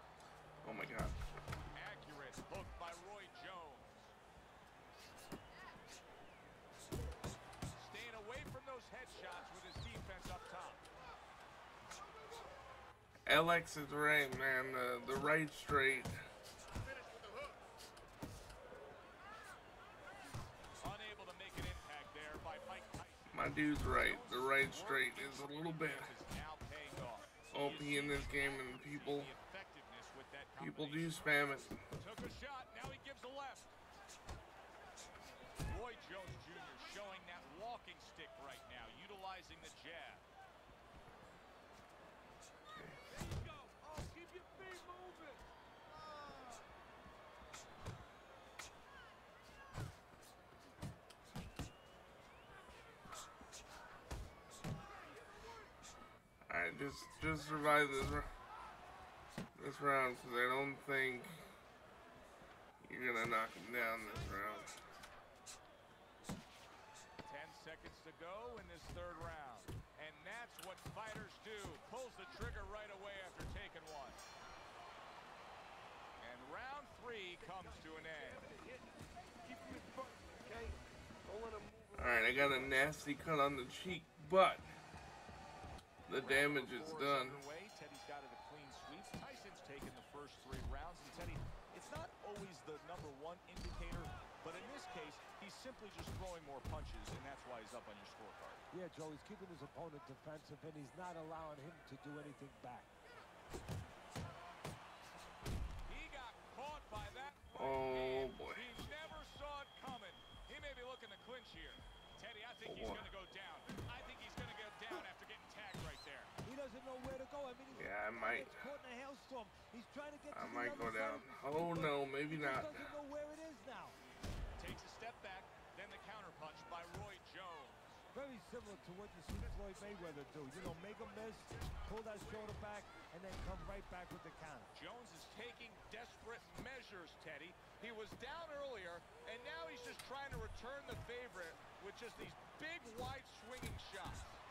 Oh my god. Accurate hook by Roy Jones. Staying away from those headshots with his defense up top. Alex is right, man. The the right straight. Unable to make an impact there by Mike Tyson. My dude's right. The right straight is a little bit Is now paying off. OP in this game, and people The effectiveness with that people do spam it. Took a shot, now he gives a left. Roy Jones Jr. showing that walking stick right now, utilizing the jab. There you go. Oh, keep your feet moving. Alright, just just survive this ro- this round, because I don't think you're gonna knock him down this round. Ten seconds to go in this third round. And that's what fighters do. Pulls the trigger right away after taking one. And round three comes to an end. Alright, I got a nasty cut on the cheek, but the damage is done. underway. Teddy's got it a clean sweep. Tyson's taken the first three rounds. And Teddy, it's not always the number one indicator, but in this case, he's simply just throwing more punches, and that's why he's up on your scorecard. Yeah, Joe, he's keeping his opponent defensive, and he's not allowing him to do anything back. He got caught by that. Oh, boy. He never saw it coming. He may be looking to clinch here. Teddy, I think Oh, he's going to go down. I think he's going to go down after getting tagged right there. He doesn't know where to go. I I mean, he's Yeah, I might. caught in a hailstorm. He's trying to get I to might go down. Oh no, maybe not. doesn't know where it is now. Takes a step back, then the counter punch by Roy Jones. Very similar to what you see Floyd Mayweather do. You know, make a miss, pull that shoulder back, and then come right back with the counter. Jones is taking desperate measures, Teddy. He was down earlier, and now he's just trying to return the favorite with just these big, wide swinging shots.